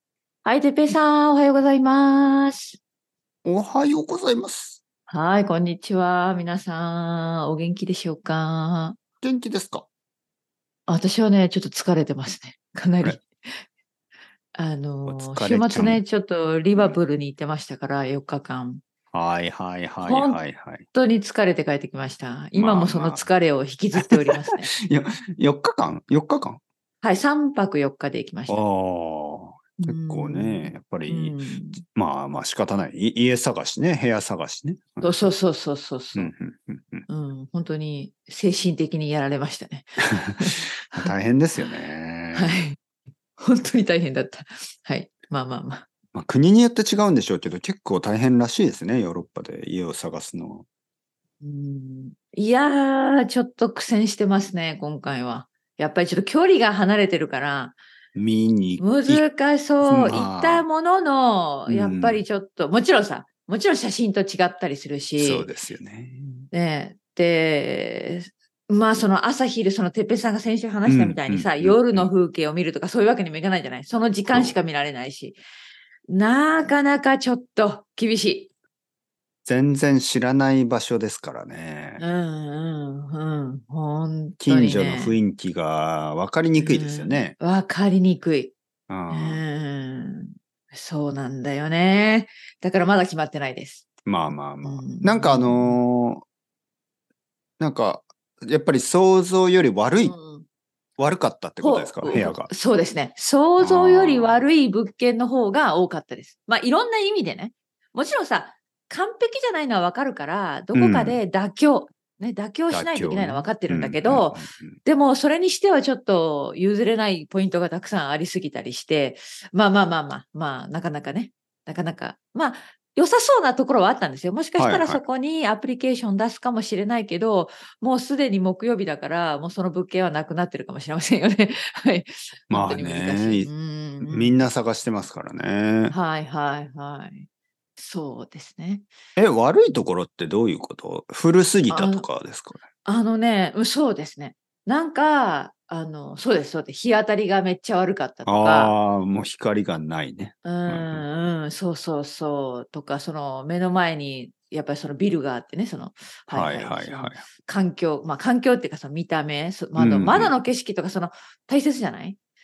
はい、てっぺいさん、おはようございます。おはようございます。はい、こんにちは。皆さん、お元気でしょうか元気ですかあ私はね、ちょっと疲れてますね。かなありれ。あのお疲れー、ちゃん週末ね、ちょっとリバプールに行ってましたから、4日間。本はいはいはいほんはいはい。当に疲れて帰ってきました。今まあもその疲れを引きずっており ますね。 4日間 ?4 日間はい、3泊4日で行きましああた。、結構ね、やっぱうり、ん。うんまあまあ仕方ない。い家探しね、部屋探しね。そうそうそうそうそううそんうう。んうんうんうん、本当に精神的にやられましたね。大変ですよね。 はい。本当に大変だった。はい。まあまあまあ。まあ、国によって違うんでしょうけど、結構大変らしいですね、ヨーロッパで家を探すのは。うんいやー、ちょっと苦戦してますね、今回は。やっぱりちょっと距離が離れてるから、見に行き難しそう。いまあ行ったものうの、んやっぱりちょっと、もちろんさ、もちろん写真と違ったりするそうし、ですよね。ね、で、まあその朝昼、そのてっぺいさんが先週話したみたいにさ、うんうんうん夜の風景を見るとかそういうわけにもいかないじゃないその時間しか見られないし、なかなかちょっと厳しい。全然知らない場所ですからね。うんうんうん。本当に、ね。近所の雰囲気が分かりにくいですよね。わかりにくい。うんうん。そうなんだよね。だからまだ決まってないです。まあまあまあ。うんなんかあのーなんか、やっぱり想像より悪い、うん悪かったってことですか、ほ部屋が。そうですね。想像より悪い物件の方が多かったです。まあいろんな意味でね。もちろんさ、完璧じゃないのはわかるから、どこかで妥協、ね、妥協しないといけないのは分かってるんだけど、うんうんうんでも、それにしてはちょっと譲れないポイントがたくさんありすぎたりして、まあまあまあまあ、まあ、なかなかね、なかなか、まあ、良さそうなところはあったんですよ。もしかしはたいはらいそこにアプリケーション出すかもしれないけど、もうすでに木曜日だから、もうその物件はなくなってるかもしれませんよね。 はい。まあ本当に難しいね、うんうんみんな探してますからね。はいはいはい。そうですね。え、悪いところってどういうこと古すぎたとかですかねあのね、うんそうですね。なんか、あの、そうです、そうです。日当たりがめっちゃ悪かったとか、ああー、もう光がないね。うんうん、そうそうそう。とか、その目の前に、やっぱりそのビルがあってね、その、はいはいそはのい。環境、まあ環境っていうかその見た目、そうんう窓、ん窓の景色とかその大切じゃない